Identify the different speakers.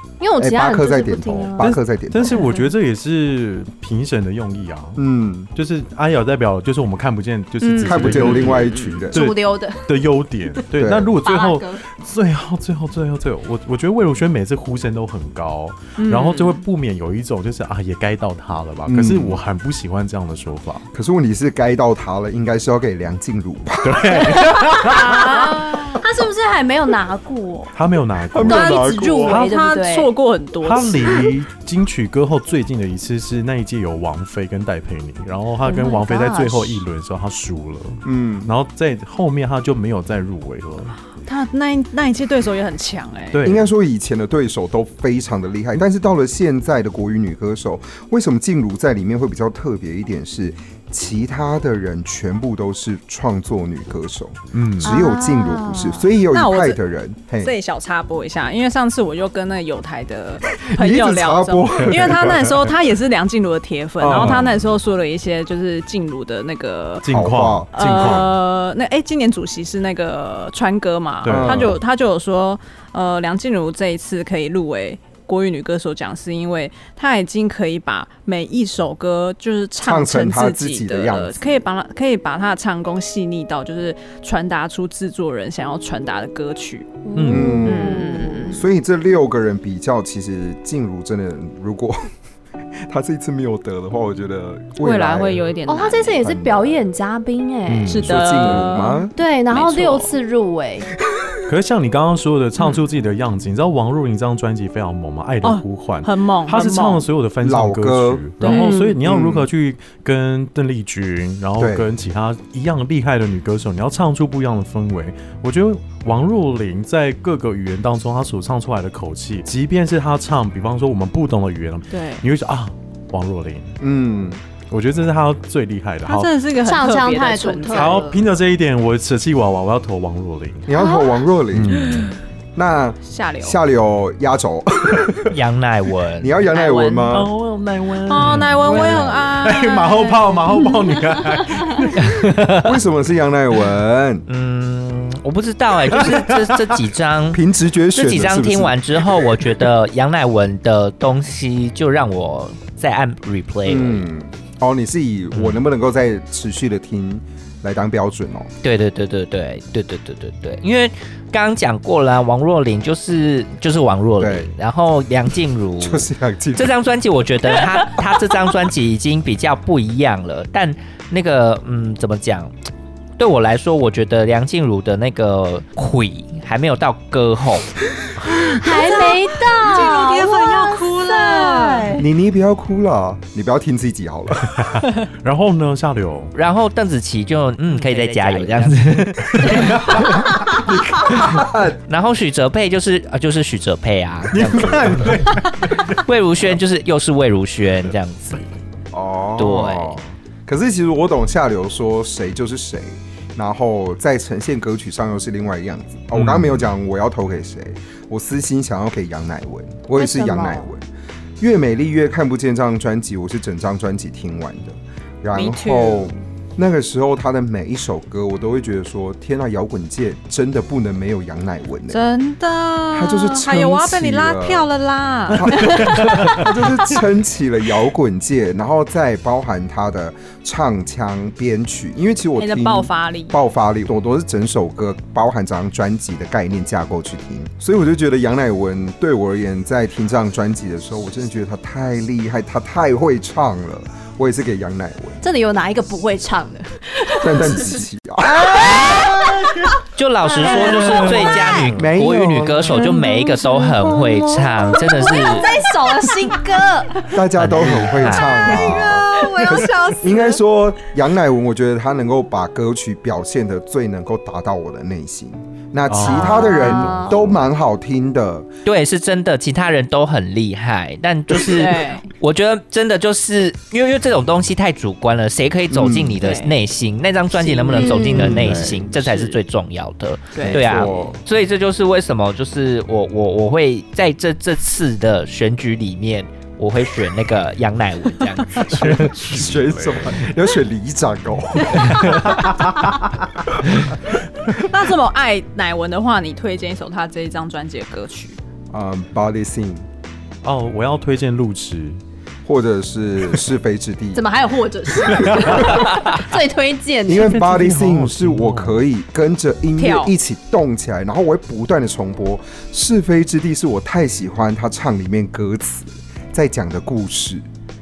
Speaker 1: 因为我
Speaker 2: 哎、
Speaker 1: 其他
Speaker 2: 巴
Speaker 1: 人
Speaker 2: 克
Speaker 1: 就
Speaker 2: 在
Speaker 1: 是不
Speaker 2: 点头
Speaker 1: 听，
Speaker 3: 哎
Speaker 1: 啊。
Speaker 2: 巴克在点头
Speaker 3: 但。是我觉得这也是评审的用意啊，
Speaker 2: 嗯，
Speaker 3: 就是阿雅代表就是我们看不见，就是自己
Speaker 2: 看不
Speaker 3: 的
Speaker 2: 见
Speaker 3: 优
Speaker 2: 另
Speaker 3: 点
Speaker 2: 外一群人。
Speaker 3: 对
Speaker 4: 主流的
Speaker 3: 的优点。对，
Speaker 2: 对
Speaker 3: 那如果最后
Speaker 4: 巴拉格
Speaker 3: 最后最后最后最后，我我觉得魏如萱每次呼声都很高，
Speaker 4: 嗯
Speaker 3: 然后就会不免有一种就是啊也该到她了吧。
Speaker 2: 嗯
Speaker 3: 可是我很不喜欢这样的说法。
Speaker 2: 可是问题是，该到他了，应该是要给梁静茹吧？
Speaker 1: 他是不是还没有拿过？
Speaker 3: 她没有拿过，
Speaker 1: 对啊，啊一直入围，对不
Speaker 4: 他错
Speaker 1: 对？
Speaker 4: 过很多
Speaker 3: 她
Speaker 4: 次，
Speaker 3: 离金曲歌后最近的一次是那一届有王菲跟戴佩妮，然后她
Speaker 1: Oh
Speaker 3: 跟
Speaker 1: my
Speaker 3: 王菲在最后一轮的时候她输了，
Speaker 2: 嗯，
Speaker 3: 然后在后面她就没有再入围了。
Speaker 4: 他那一那一届对手也很强哎、
Speaker 3: 对，
Speaker 2: 应该说以前的对手都非常的厉害，但是到了现在的国语女歌手，为什么静茹在里面会比较特别一点是？其他的人全部都是创作女歌手，
Speaker 3: 嗯
Speaker 2: 只有静茹不是，
Speaker 1: 啊
Speaker 2: 所以有
Speaker 4: 那
Speaker 2: 一
Speaker 4: 我
Speaker 2: 派
Speaker 4: 这
Speaker 2: 的人，
Speaker 4: 这
Speaker 2: 嘿，
Speaker 4: 里小插播一下，因为上次我就跟那个友 台的朋
Speaker 2: 你一
Speaker 4: 友
Speaker 2: 直
Speaker 4: 聊
Speaker 2: 插
Speaker 4: 中
Speaker 2: 播，嗯
Speaker 4: 因为他那 时候他也是梁静茹的铁粉，
Speaker 3: 哦
Speaker 4: 然后他那时候说了一些就是静茹的那个
Speaker 3: 近况近况，
Speaker 4: 呃，
Speaker 2: 嗯
Speaker 4: 那哎、今年主席是那个川哥嘛，
Speaker 3: 对
Speaker 4: 他就他就有说，呃，梁静茹这一次可以入围。国语女歌手奖是因为她已经可以把每一首歌就是唱
Speaker 2: 唱成她
Speaker 4: 自
Speaker 2: 自己
Speaker 4: 己
Speaker 2: 的样子
Speaker 4: 可以把她可以把她的唱功细腻到，就是传达出制作人想要传达的歌曲。
Speaker 3: 嗯
Speaker 4: 嗯，
Speaker 2: 所以这六个人比较，其实静茹真的，如果 她这一次没有得的话，我觉得
Speaker 4: 未来会有一点
Speaker 1: 哦，他
Speaker 4: 难
Speaker 1: 这次也是表演嘉宾哎
Speaker 3: 嗯，
Speaker 4: 是
Speaker 2: 你说静茹
Speaker 4: 的
Speaker 2: 吗，？
Speaker 1: 对，然后
Speaker 4: 没错
Speaker 1: 六次 入围，
Speaker 3: 可是像你刚刚说的，唱出自己的样子，你知道王若琳这张专辑非常猛吗？《爱的
Speaker 4: 哦
Speaker 3: 呼唤》
Speaker 4: 很猛，
Speaker 3: 他是
Speaker 4: 很
Speaker 3: 唱
Speaker 4: 猛
Speaker 3: 了所有的翻唱
Speaker 2: 老
Speaker 3: 歌
Speaker 2: 歌
Speaker 3: 曲，
Speaker 4: 对
Speaker 3: 然后所以
Speaker 4: 嗯
Speaker 3: 你要如何去跟邓丽君，然后
Speaker 2: 对
Speaker 3: 跟其他一样厉害的女歌手，你要唱出不一样的氛围。我觉得王若琳在各个语言当中，她所唱出来的口气，即便是她唱，比方说我们不懂的语言，
Speaker 4: 对，
Speaker 3: 你会想啊，王若琳，
Speaker 2: 嗯，
Speaker 3: 我觉得这是她最厉害的。
Speaker 4: 他
Speaker 3: 好，
Speaker 4: 真的是一个
Speaker 1: 上
Speaker 4: 很特
Speaker 1: 腔
Speaker 4: 别
Speaker 1: 太
Speaker 4: 的
Speaker 1: 独
Speaker 4: 存
Speaker 1: 特
Speaker 4: 在。
Speaker 3: 好，凭着这一点，我舍弃娃娃，我要投王若琳。
Speaker 2: 你要投王若琳，
Speaker 3: 嗯，
Speaker 2: 那
Speaker 4: 下流
Speaker 2: 下流压轴，
Speaker 5: 杨乃 文
Speaker 2: 你，要杨乃文吗？
Speaker 3: 我有奶文
Speaker 4: 哦，乃文我也 很爱，
Speaker 3: 哎马后炮，马后炮，你 看，
Speaker 2: 为什么是杨乃文？
Speaker 5: 嗯，我不知道哎、就是这这几张
Speaker 2: 凭直觉选
Speaker 5: 这
Speaker 2: 的，
Speaker 5: 几
Speaker 2: 是
Speaker 5: 张
Speaker 2: 不是
Speaker 5: 听完之后，我觉得杨乃文的东西就让我再按 replay 了。
Speaker 2: 嗯，哦，你是以我能不能够再持续的听来当标准哦。
Speaker 5: 对对对对对对对对对对，因为刚刚讲过了啊、王若琳就是就是王若
Speaker 2: 对
Speaker 5: 琳，然后梁静茹
Speaker 2: 就是杨静茹
Speaker 5: 这张专辑，我觉得她她这张专辑已经比较不一样了，但那个嗯，怎么讲？对我来说，我觉得梁静茹的那个悔还没有到歌后，
Speaker 1: 还没到，
Speaker 4: 进入铁粉要哭了。
Speaker 2: 妮妮不要哭了，你不要听这一集好了。
Speaker 3: 然后呢，下流。
Speaker 5: 然后邓紫棋就嗯可以再加油这样子，然后许哲佩就是啊就是许哲佩啊，这样子魏如萱就是又是魏如萱这样子，
Speaker 2: 哦，对。可是其实我懂下流说谁就是谁，然后在呈现歌曲上又是另外一个样子。哦，我刚刚没有讲我要投给谁，
Speaker 4: 嗯
Speaker 2: 我私心想要给杨乃
Speaker 4: 哦
Speaker 2: 文，我也是杨乃文。越美丽越看不见这张专辑，我是整张专辑听完的，然
Speaker 4: Me
Speaker 2: 后
Speaker 4: too。
Speaker 2: 那个时候，他的每一首歌，我都会觉得说：天啊，摇滚界真的不能没有杨乃文、欸。
Speaker 4: 真的，他
Speaker 2: 就是
Speaker 4: 还有我要
Speaker 2: 撑
Speaker 4: 被
Speaker 2: 起
Speaker 4: 你拉
Speaker 2: 了
Speaker 4: 票了啦！
Speaker 2: 他就是撑起了摇滚界，然后再包含他的唱腔、编曲，因为其实我
Speaker 4: 你的
Speaker 2: 听
Speaker 4: 爆发力，
Speaker 2: 爆发力，我都是整首歌包含整张专辑的概念架构去听，所以我就觉得杨乃文对我而言，在听这张专辑的时候，我真的觉得他太厉害，他太会唱了。我也是给杨乃文，
Speaker 1: 这里有哪一个不会唱的？
Speaker 2: 但但子琪啊，
Speaker 5: 就老实说，就是最佳女
Speaker 2: 没有
Speaker 5: 国语女歌手，就每一个都很会唱，真的是
Speaker 1: 在手的新歌，
Speaker 2: 大家都很会唱
Speaker 4: 哎
Speaker 2: 啊。
Speaker 4: 哦
Speaker 1: 我要笑死。
Speaker 2: 应该说，杨乃文，我觉得他能够把歌曲表现的最能够达到我的内心。那其他的人都蛮好听的，
Speaker 5: 对，是真的，其他人都很厉害，但就是
Speaker 4: 对
Speaker 5: 我觉得真的就是因为因为这种东西太主观了，谁可以走进你的
Speaker 4: 嗯对
Speaker 5: 内心？那张专辑能不能走进你的内心
Speaker 2: 嗯，
Speaker 5: 这才是
Speaker 4: 是
Speaker 5: 最重要的。
Speaker 4: 对
Speaker 5: 对啊
Speaker 2: 没错，
Speaker 5: 所以这就是为什么就是我我我会在这这次的选举里面，我会选那个杨乃文这样子。
Speaker 2: 选什么？你要选里长哦。
Speaker 4: 那这么爱乃文的话，你推荐一首他这一张专辑的歌曲？
Speaker 2: 嗯，Body Sing，
Speaker 3: 哦，我要推荐路痴，
Speaker 2: 或者是是非之地
Speaker 4: 怎。么还有或 者是？
Speaker 1: 最推荐
Speaker 2: 因为 Body
Speaker 3: 非之地好好
Speaker 2: Sing
Speaker 3: 听哦
Speaker 2: 是我可以跟着音乐
Speaker 4: 跳
Speaker 2: 一起动起来，然后我会不断的重播。是非之地是我太喜欢他唱里面歌词在讲的故事，